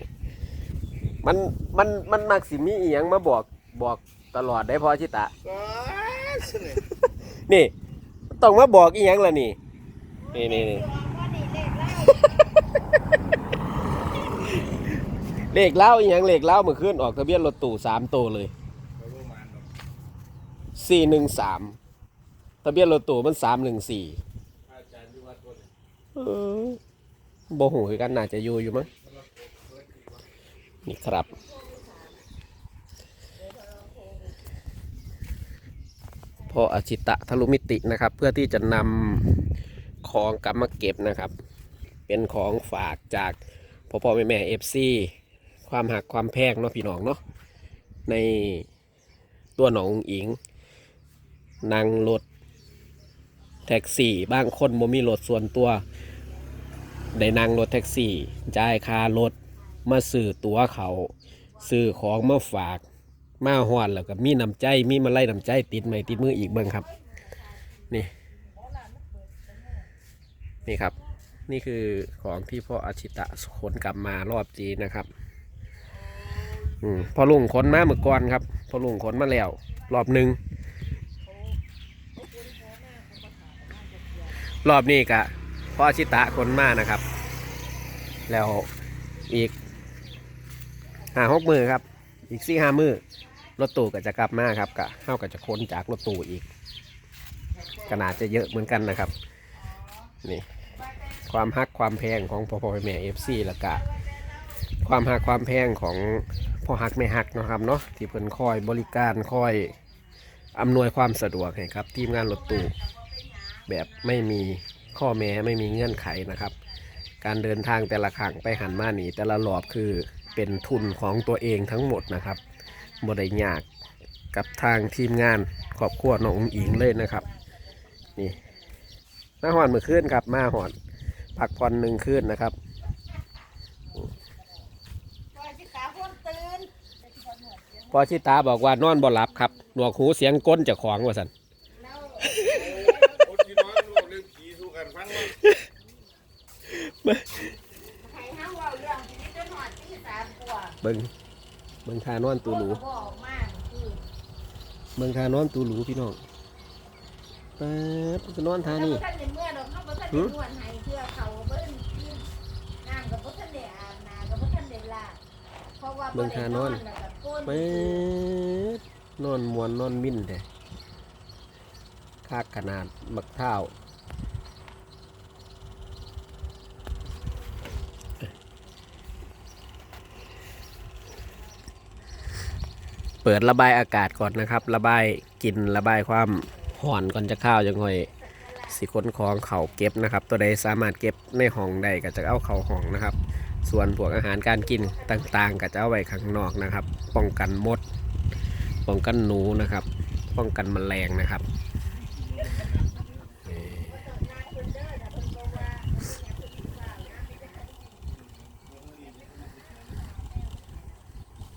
มันมันมันมักสิมีอีหยังมาบอกบอกตลอดได้พอชิตะก็สนิท นี่ ต้องมาบอกอีหยังล่ะนี่ นี่นี่นี่เลขเล่าอีหยังเลขเล่าเมื่อคืนออกทะเบียนรถตู้สามตัวเลยไปบ่มานดอกสี่หนึ่งสามทะเบียนรถตู้มันสามหนึ่งสี่อาจารย์อยู่วัดตัวนี้เออบ่หูคือกันน่าจะอยู่อยู่มั้งนี่ครับ พออาชิตะทะลุมิตินะครับ เพื่อที่จะนำของกลับมาเก็บนะครับ เป็นของฝากจากพ่อพ่อแม่แม่เอฟซีความหักความแพงเนาะพี่น้องเนาะในตัวหนองอุ๋งอิงนั่งรถแท็กซี่บางคนบ่มีรถส่วนตัวได้นั่งรถแท็กซี่จ่ายค่ารถมาซื้อตั๋วเขาซื้อของมาฝาก มาหอนแล้วก็มีน้ำใจมีมาไล่น้ำใจ ติดไม้ติดมืออีกเบิ่งครับ นี่ นี่ครับ นี่คือของที่พ่ออาชิตะขนกลับมารอบจีนนะครับอืมพอลุงขนมาเมื่อก่อนครับ พอลุงขนมาแล้ว รอบหนึ่งรอบนี้กะพ่ออาชิตะขนมานะครับ แล้วอีกห้าหกมือครับ อีกสี่ห้ามือ รถตู้ก็จะกลับมาครับกะเข้าก็จะค้นจากรถตู้อีกขนาดจะเยอะเหมือนกันนะครับ นี่ความฮักความแพงของพ่อพ่อแม่เอฟซีแล้วก็ความฮักความแพงของพ่อฮักแม่ฮักนะครับเนาะที่เพิ่นคอยบริการคอยอำนวยความสะดวกให้ครับ ทีมงานรถตู้แบบไม่มีข้อแม้ไม่มีเงื่อนไขนะครับ การเดินทางแต่ละครั้งไปหันมาหนีแต่ละรอบคือเป็นทุนของตัวเองทั้งหมดนะครับ บได้ยากกับทางทีมงานครอบครัวน้องอุ๋งอิงเลยนะครับ นี่มาหอนเมื่อคืนครับ มาหอนพักผ่อนหนึ่งคืนนะครับพ่อจิตาคนตื่นพอชิตาบอกว่านอนบ่หลับครับ หนวกหูเสียงก้นเจากของว่าสันแล้วคนที่น้อยรู้เรื่องผีสู้กันฟังมั้งให้ห้าเว่าเรื่องชีวิตจนหอดที่สามกว่าเบิง เบิงทานอนตูหรูบอกมากคือเบิงทานอนตูหรูพี่น้องเปิดก็นอนทานี่ท่านในเมื่อดอกเขาบ่ท่านได้นวดให้เพื่อเขาเบิ่นกินน้ำกับบ่ท่านได้อาบน้ำกับบ่ท่านได้ล้างเพราะว่าบ่ได้นอนแล้วก็โกนเปิดนอนมวนนอนมิ่นแต่คากขนาดบักเท้า เปิดระบายอากาศก่อนนะครับ ระบายกลิ่นระบายความห่อนก่อนจะเข้าวจังหอยสิขนของเขาเก็บนะครับ ตัวใดสามารถเก็บในห้องใดก็จะเอาเข่าห้องนะครับ ส่วนพวกอาหารการกินต่างๆ ก็จะเอาไว้ข้างนอกนะครับ ป้องกันมด ป้องกันหนูนะครับ ป้องกันแมลงนะครับ